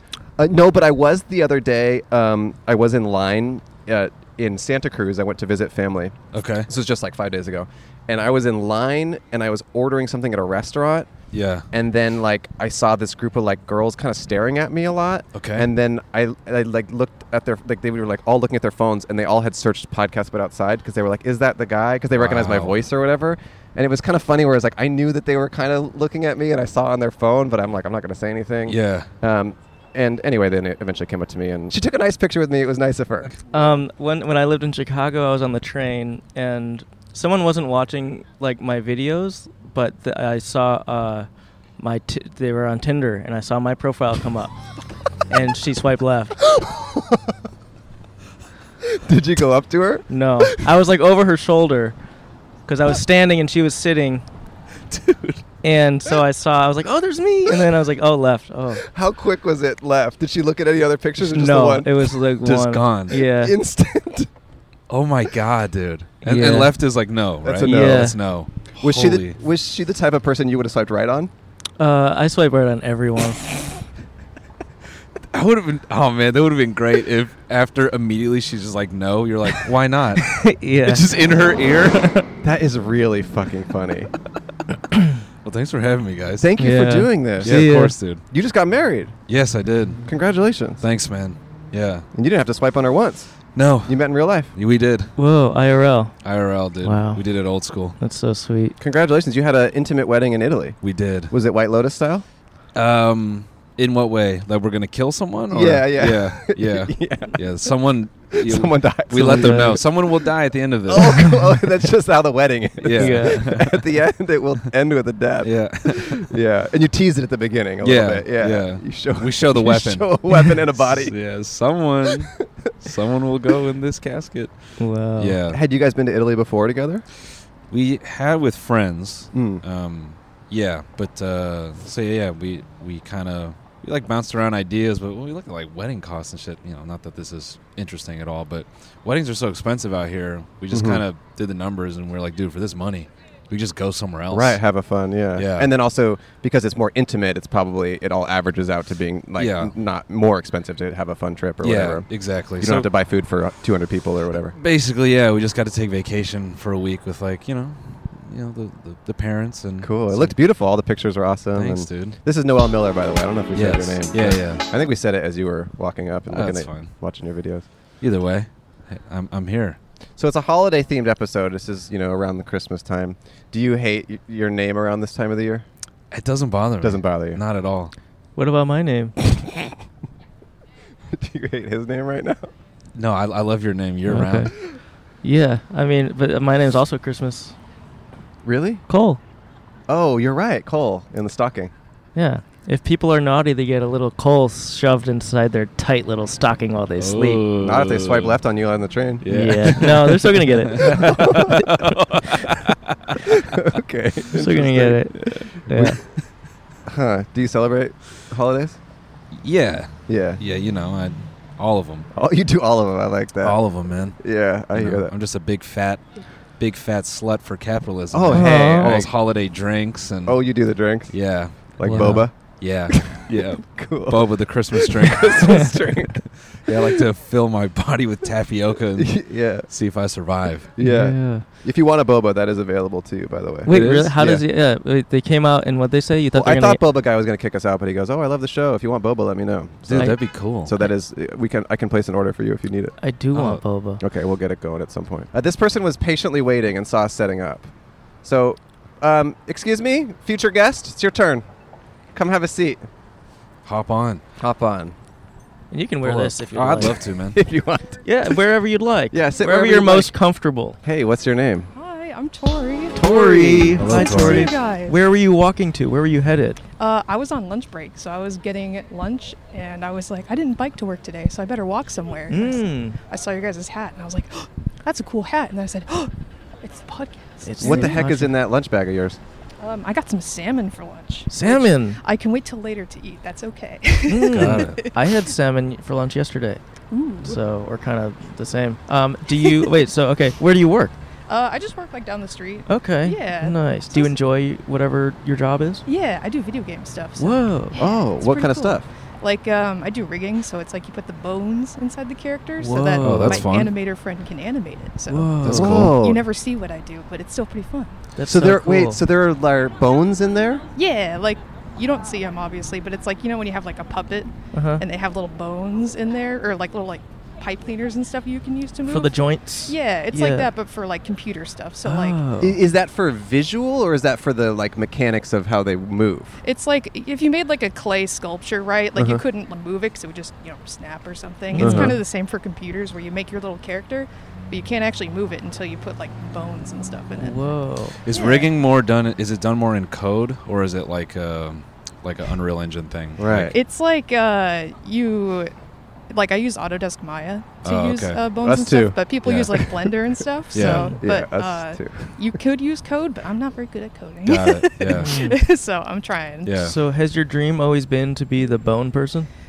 Uh, no, but I was the other day. Um, I was in line uh, in Santa Cruz. I went to visit family. Okay. This was just like five days ago, and I was in line and I was ordering something at a restaurant. Yeah. And then like I saw this group of like girls kind of staring at me a lot. Okay. And then I, I like looked at their like they were like all looking at their phones and they all had searched podcast but outside because they were like is that the guy because they recognized my Wow. voice or whatever. And it was kind of funny where it was like I knew that they were kind of looking at me and I saw on their phone but I'm like I'm not going to say anything. Yeah. Um, and anyway, then it eventually came up to me, and she took a nice picture with me. It was nice of her. Um, when when I lived in Chicago, I was on the train and someone wasn't watching like my videos, but th- I saw uh, my t- they were on Tinder and I saw my profile come up, and she swiped left. Did you go up to her? No, I was like over her shoulder, because I was standing and she was sitting. Dude, And so I saw, I was like, "Oh, there's me," and then I was like, "Oh, left." Oh, how quick was it left? Did she look at any other pictures or just the no, one? it was like Just one. gone. Yeah, instant. Oh my God, dude. And, Yeah. and left is like no, That's right? a no. Yeah. That's no. Was she Holy the, was she the type of person you would have swiped right on? uh, I swipe right on everyone. I would have been. Oh man, that would have been great if after immediately she's just like, "No," you're like, "Why not?" yeah. It's just in her ear. That is really fucking funny. well, thanks for having me, guys. Thank you Yeah. for doing this. Yeah, See of ya. course, dude. You just got married. Yes, I did. Congratulations. Thanks, man. Yeah. And you didn't have to swipe on her once. No, You met in real life. we did. Whoa, IRL. IRL, dude. Wow. We did it old school. That's so sweet. Congratulations. You had an intimate wedding in Italy. We did. Was it White Lotus style? Um, in what way? Like we're gonna kill someone? Or? Oh, Yeah, yeah. yeah, yeah, Yeah. yeah. Someone. you- Someone died. We let them died. know. Someone will die at the end of this. oh, cool. Oh, that's just how the wedding is. Yeah. Yeah. at the end, it will end with a death. yeah. Yeah. And you tease it at the beginning a Yeah, little bit. Yeah. yeah. You show, We show the you weapon. show a weapon and a body. yeah. Someone. someone will go in this casket. Oh. Wow. Yeah. Had you guys been to Italy before together? We had with friends. Mm. Um, yeah, but uh, so yeah, we we kind of we like bounced around ideas, but when we look at like wedding costs and shit, you know, not that this is interesting at all, but weddings are so expensive out here. We just Mhm. kind of did the numbers, and we're like, dude, for this money, we just go somewhere else. Right. Have a fun. Yeah. Yeah. And then also because it's more intimate, it's probably it all averages out to being like Yeah. n- not more expensive to have a fun trip or yeah. Mm-hmm. whatever. Exactly. You don't have to buy food for uh, 200 people or whatever. basically, yeah, we just got to take vacation for a week with like you know you know the, the, the parents and Cool. It so- looked beautiful. All the pictures were awesome. Thanks, and- dude. This is Noel Miller, by the way. I don't know if we Yes. said your name. Yeah, but yeah. I think we said it as you were walking up and Oh, looking that's at fine. watching your videos. Either way, hey, I'm I'm here. So it's a holiday themed episode. This is you know around the Christmas time. Do you hate y- your name around this time of the year? It doesn't bother me. Doesn't bother you. Not at all. What about my name? Do you hate his name right now? No, I, I love your name year Okay. round. yeah, I mean, but my name's also Christmas. Really? Cole. Oh, you're right. Cole in the stocking. Yeah. If people are naughty, they get a little coal shoved inside their tight little stocking while they Oh, sleep. Not if they swipe left on you on the train. Uh, Yeah. Yeah. No, they're still gonna get it. Okay. So you're gonna get it. Yeah. Huh. Do you celebrate holidays? Yeah. Yeah. Yeah. You know, I all of them. Oh, you do all of them. I like that. All of them, man. Yeah, I You hear know, that. I'm just a big fat, big fat slut for capitalism. Oh, man. hey. Aw. all I- those holiday drinks and oh, you do the drinks? yeah, Like Wow. boba? yeah, yeah. Cool. Boba the Christmas drink. Christmas drink. yeah, I like to fill my body with tapioca and yeah. see if I survive. Yeah. If you want a boba, that is available to you, by the way. Wait, It is? really? How does Yeah. it? Yeah, wait, they came out and what they say? You thought Well, Oh, I they were thought gonna Boba guy was going to kick us out, but he goes, "Oh, I love the show. If you want boba, let me know." So, Dude, I- that'd be cool. so that is we can I can place an order for you if you need it. get- I do Oh. want boba. Okay, we'll get it going at some point. Uh, this person was patiently waiting and saw us setting up. So, um, excuse me, future guest, it's your turn. Come have a seat. hop on. Hop on And you can wear Pull up. this if you oh, like. I'd love to, man. if you want. Yeah, wherever you'd like. Yeah, sit wherever, wherever you're you'd most comfortable. Hey, what's your name? Hi, I'm Tori. Tori. Hello, Nice to see Tori. you guys. Where were you walking to? Where were you headed? Uh, I was on lunch break, so I was getting lunch, and I was like, I didn't bike to work today, so I better walk somewhere. And I s- Mm. I saw your guys' hat, and I was like, oh, that's a cool hat. And I said, oh, it's the podcast. It's- What the heck is in that lunch bag of yours? um, I got some salmon for lunch. which Salmon. Mm. I can wait till later to eat. That's okay. Got it. I had salmon for lunch yesterday, Ooh. so we're kind of the same. Um, do you wait? So okay, where do you work? Uh, I just work like down the street. Okay. Yeah. Nice. Do you Just- enjoy whatever your job is? Yeah, I do video game stuff. So. Whoa. Oh, It's what pretty kind of cool. stuff? Like um, I do rigging, so it's like you put the bones inside the characters, so that Whoa. Oh, that's my fun. animator friend can animate it. So Whoa. That's cool. Whoa. you never see what I do, but it's still pretty fun. That's so there. cool. Wait. So there are like, bones in there. Yeah, like you don't see them obviously, but it's like you know when you have like a puppet Uh-huh. and they have little bones in there or like little like pipe cleaners and stuff you can use to move. for the joints. yeah, it's like Yeah. that, but for like computer stuff. So Ah. like Oh. I- Is that for visual or is that for the like mechanics of how they move? it's like if you made like a clay sculpture, right? Like you Uh-huh. couldn't move it because it would just you know snap or something. It's Uh-huh. kind of the same for computers where you make your little character, but you can't actually move it until you put like bones and stuff in it. Whoa. Is Yeah. rigging more done? Is it done more in code or is it like a like an Unreal Engine thing? Right. Like, It's like uh, you, like I use Autodesk Maya to Oh, use okay. uh, bones Us and stuff, too. but people Yeah. use like Blender and stuff. Yeah. So, Yeah, but us uh, too. you could use code, but I'm not very good at coding. got it. Yeah. so I'm trying. Yeah. So has your dream always been to be the bone person?